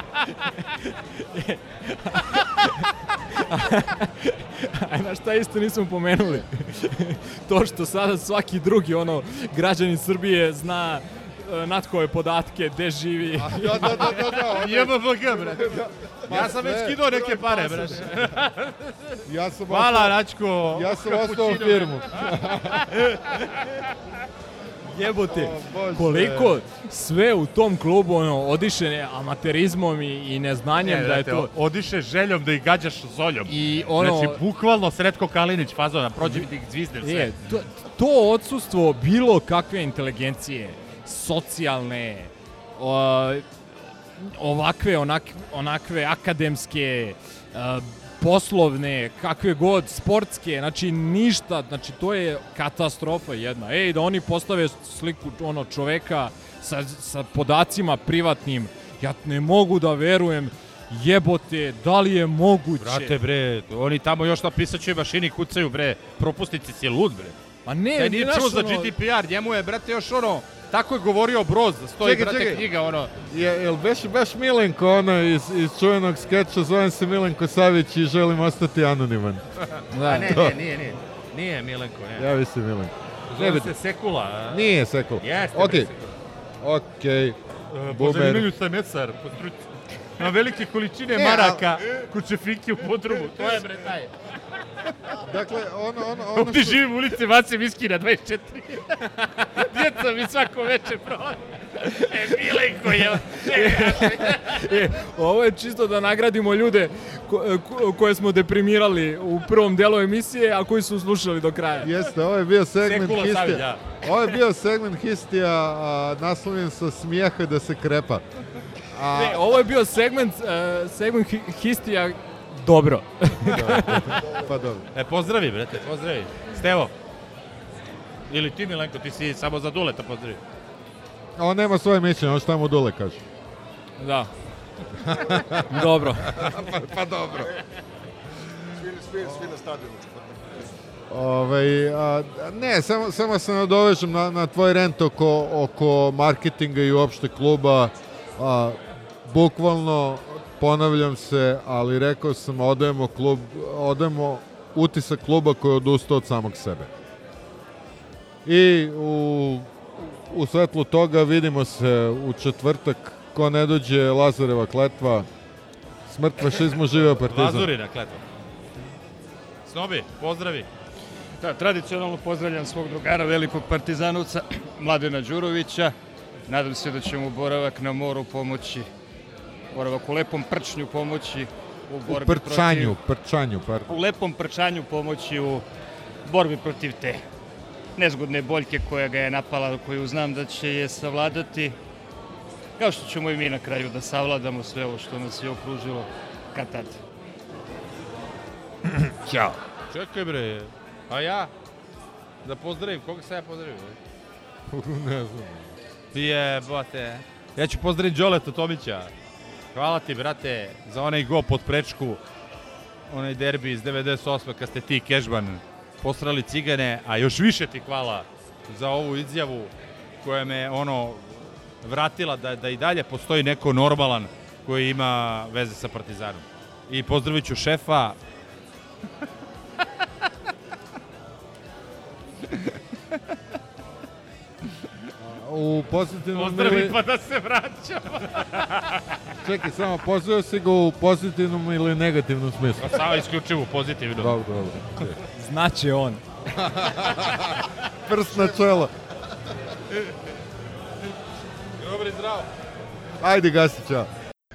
A šta isto nismo pomenuli? to što sada svaki drugi ono građanin Srbije zna natkove podatke, gde živi. Da, da, da, da, da. ono- JBBG, brate. Ja sam već skidao neke pare, brate. Ja sam Hvala, ostao- Račko. Ja sam ostao u firmu. Jebote, koliko sve u tom klubu ono, odiše amaterizmom i, i neznanjem Ne, da je to... Odiše željom da ih gađaš zoljom. I ono- Znači, bukvalno Sretko Kalinić fazona, prođe mi da ih zviznem sve. Je, to, to odsustvo bilo kakve inteligencije, socijalne, ovakve, onak, onakve akademske, a, poslovne, kakve god, sportske, znači ništa, znači to je katastrofa jedna. Ej, da oni postave sliku ono čoveka sa, sa podacima privatnim, ja ne mogu da verujem, jebote, da li je moguće? Brate, bre, oni tamo još na pisaćoj mašini kucaju, bre, propusnici si lud, bre. Ma ne, Taj nije čuo za GDPR, njemu je, brate, još ono, tako je govorio Broz, stoji, Čekaj, brate, čekaj. knjiga, ono, Je, jel beše baš Milenko ono iz, iz čuvenog skeča, zovem se Milenko Savić i želim ostati anoniman. A ne, To. ne, nije, nije. Nije Milenko, ne. Javi se Milenko. Zove bitno. se Sekula. a? Nije Sekul. Jeste, Okej. bre, Sekula. Okej. E, Po Bumer. zanimanju sam mesar, po struci. Na velike količine Ne, maraka, kućefiki u podrumu, to je bre taj. Dakle, ono, ono, ono Ovdje što- živim u ulici Vace Viski na 24. Djeca mi svako večer prolaze. E, Milenko je... e, ovo je čisto da nagradimo ljude ko, ko, koje smo deprimirali u prvom delu emisije, a koji su slušali do kraja. Jeste, ovo je bio segment Sekula histija. Savić, da. Ovo je bio segment histija a, naslovljen sa smijeha da se krepa. A, Ne, ovo je bio segment, uh, segment hi- histija dobro. pa dobro. E, pozdravi, brate, pozdravi. Stevo. Ili ti, Milenko, ti si samo za Duleta pozdravi. On nema svoje mišljenje, on šta mu Dule kaže. Da. dobro. pa, pa dobro. Svi, svi, svi na stadionu. Ovaj, a, ne, samo, samo se nadovežem na, na tvoj rent oko, oko marketinga i uopšte kluba. A, bukvalno, ponavljam se, ali rekao sam, odajemo, klub, odajemo utisak kluba koji je odustao od samog sebe. I u, u svetlu toga vidimo se u četvrtak, ko ne dođe, Lazareva kletva, smrt fašizmu, živeo partizan. Lazurina, kletva. Snobi, pozdravi. Da, tradicionalno pozdravljam svog drugara, velikog partizanovca, Mladena Đurovića. Nadam se da će mu boravak na moru pomoći, boravak u lepom prčnju pomoći u U borbi prčanju, protiv... prčanju, pardon. U lepom prčanju pomoći u borbi protiv te nezgodne boljke koja ga je napala, koju znam da će je savladati. Kao što ćemo i mi na kraju da savladamo sve ovo što nas je okružilo kad tad. Ćao. Čekaj bre, a ja? Da pozdravim, koga sam ja pozdravio? ne znam. Ti je, bote. Ja ću pozdraviti Đoleta Tomića. Hvala ti, brate, za onaj go pod prečku. Onaj derbi iz 98. kad ste ti, Kežban, posrali cigane, a još više ti hvala za ovu izjavu koja me ono vratila da, da i dalje postoji neko normalan koji ima veze sa Partizanom. I pozdravit ću šefa. U pozitivnom Pozdravi ili... pa da se vraćamo. Čekaj, samo pozdravio si ga u pozitivnom ili negativnom smislu? Pa samo isključivo pozitivno. Dobro, dobro. Znaće on. Prst na čelo. Dobro i zdravo. Ajde, gasi, čao.